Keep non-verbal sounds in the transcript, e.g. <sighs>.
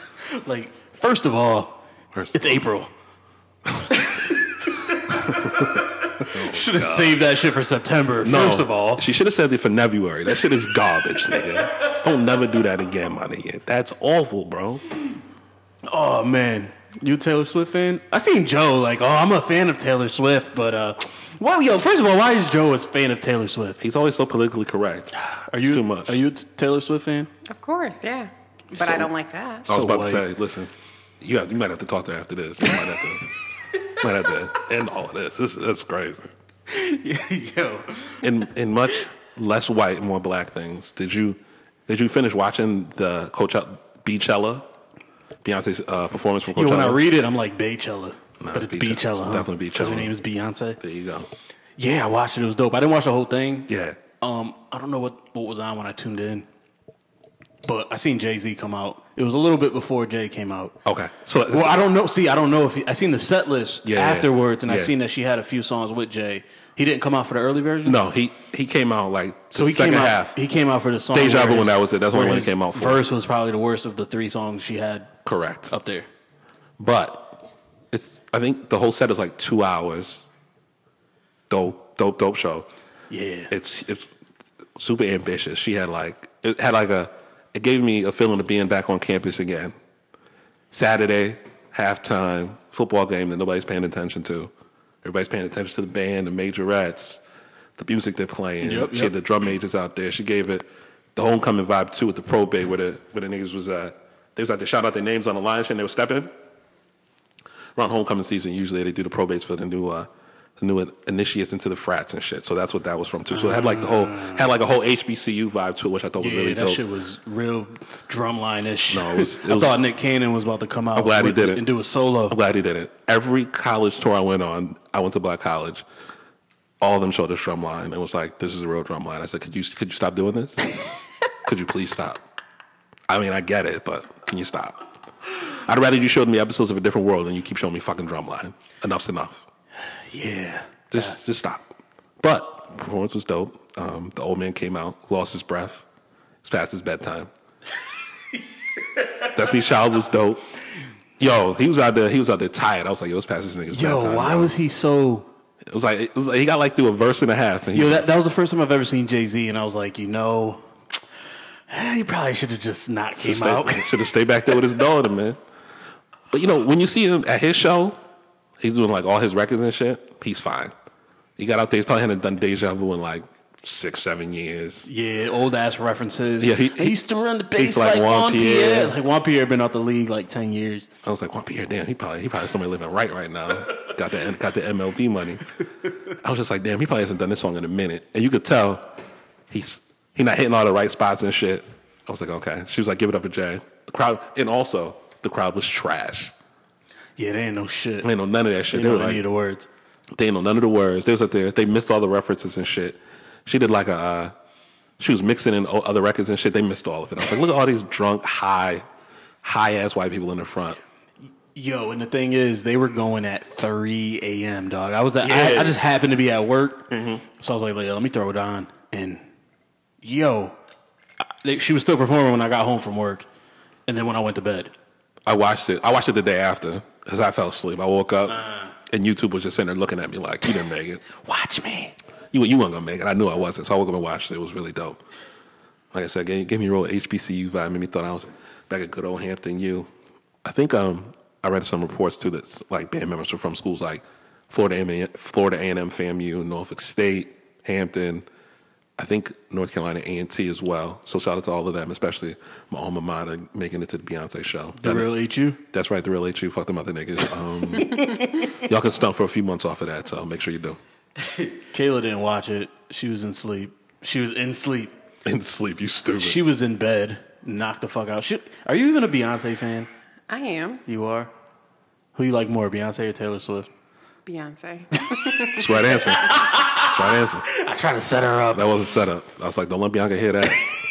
Like first of all, First- it's April. <laughs> Should have saved that shit for September. No. First of all, she should have said it for February. That shit is garbage, nigga. Don't never do that again, my nigga. That's awful, bro. Oh man, you a Taylor Swift fan? I seen Joe like, oh, I'm a fan of Taylor Swift, but uh, why? Yo, first of all, why is Joe a fan of Taylor Swift? He's always so politically correct. Are It's you too much? Are you a t- Taylor <laughs> Swift fan? Of course, yeah. But I don't like that. I was so about to white? say, listen, you have, you might have to talk to her after this. You might have to, might have to end all of this. this that's crazy. yo, in in much less white, more black things. Did you did you finish watching the Coachella Beachella Beyonce's uh, performance from Coachella? yo, when I read it, I'm like Baychella, but it's it's Beachella. Beachella. It's huh? definitely 'Cause Beachella. Her name is Beyonce. there you go. Yeah, I watched it. It was dope. I didn't watch the whole thing. Yeah, Um, I don't know what what was on when I tuned in, but I seen Jay Z come out. It was a little bit before Jay came out. okay. So Well, I don't know. See, I don't know if he, I seen the set list Yeah, yeah, afterwards, and I yeah. seen that she had a few songs with Jay. He didn't come out for the early version. no, he he came out like so the he second came out. half. He came out for the song. Deja where Vu when his- that was it. That's the where only one he his came out for. Verse was probably the worst of the three songs she had Correct. up there. But it's I think the whole set is like two hours. Dope, dope, dope show. Yeah, it's it's super ambitious. She had like it had like a it gave me a feeling of being back on campus again. Saturday halftime football game that nobody's paying attention to. Everybody's paying attention to the band, the majorettes, the music they're playing. Yep, she yep. had the drum majors out there. She gave it the homecoming vibe too with the probate where the where the niggas was at. They was like they shout out their names on the line and they were stepping around homecoming season, usually they do the probates for the new uh, the new initiates into the frats and shit. So that's what that was from too. So it had like the whole had like a whole HBCU vibe to it, which I thought was yeah, really that dope. shit was real drumline ish. No, it was- it <laughs> I was- thought Nick Cannon was about to come out. I'm glad he with- did it. and do a solo. I'm glad he did it. Every college tour I went on, I went to black college. All of them showed this drum line and was like, "This is a real drum line." I said, "Could you could you stop doing <laughs> this? could you please stop?" I mean, I get it, but can you stop? I'd rather you showed me episodes of a different world than you keep showing me fucking drumline. Enough's enough. Yeah, Just just stop. But performance was dope. Um, the old man came out, lost his breath. It's past his bedtime. Destiny's Child was dope. Yo, he was out there. He was out there tired. I was like, yo, let's pass this nigga's back Yo, time, why bro. was he so? It was like it was like he got like through a verse and a half. And he, Yo, that, that was the first time I've ever seen Jay Z, and I was like, you know, <sighs> eh, you probably should have just not came out. should have stayed back there with his daughter, man. But you know, when you see him at his show, he's doing like all his records and shit. He's fine. He got out there. He's probably hadn't done deja vu in like six, seven years. yeah, old ass references. Yeah, he- I used to run the bass he's like like, Juan Juan Pierre. Pierre. Like Juan Pierre been out the league like ten years. I was like, Juan Pierre, damn, he probably he probably somebody living right right now. Got the got the MLB money. I was just like, damn, he probably hasn't done this song in a minute, and you could tell he's he not hitting all the right spots and shit. I was like, okay. She was like, give it up to Jay. The crowd, and also the crowd was trash. Yeah, they ain't no shit. They ain't know none of that shit. They They, know were any like, of the words. they ain't know none of the words. They was up there. They missed all the references and shit. She did like a, uh, she was mixing in o- other records and shit. They missed all of it. I was like, look at all these drunk, high, high ass white people in the front. Yo, and the thing is, they were going at 3 a.m., dog. I was at, I, Yeah. Mm-hmm. I just happened to be at work, so I was like, "Yo, let me throw it on. And yo, I, they- she was still performing when I got home from work, and then when I went to bed. I watched it. I watched it the day after because I fell asleep. I woke up and YouTube was just sitting there looking at me like, you didn't make it. Watch me. You, you weren't going to make it. I knew I wasn't. So I woke up and watched it. It was really dope. Like I said, gave, gave me a real HBCU vibe. Made me thought I was back at good old Hampton U. I think um, I read some reports too that like band members were from schools like Florida A&M, Florida A&M FAMU, Norfolk State, Hampton. I think North Carolina A&T as well. So shout out to all of them, especially my alma mater making it to the Beyonce show. The That- real HU? that's right, the real HU. Fuck them other niggas. Um, <laughs> y'all can stump for a few months off of that, so make sure you <laughs> do. Kayla didn't watch it. She was in sleep. She was in sleep. And sleep, you stupid. She was in bed, knocked the fuck out. She, are you even a Beyonce fan? I am You are? Who you like more, Beyonce or Taylor Swift? Beyonce. That's the right answer. That's the right answer. I try to set her up. That was a setup. I was like, don't let Bianca <laughs> hear that.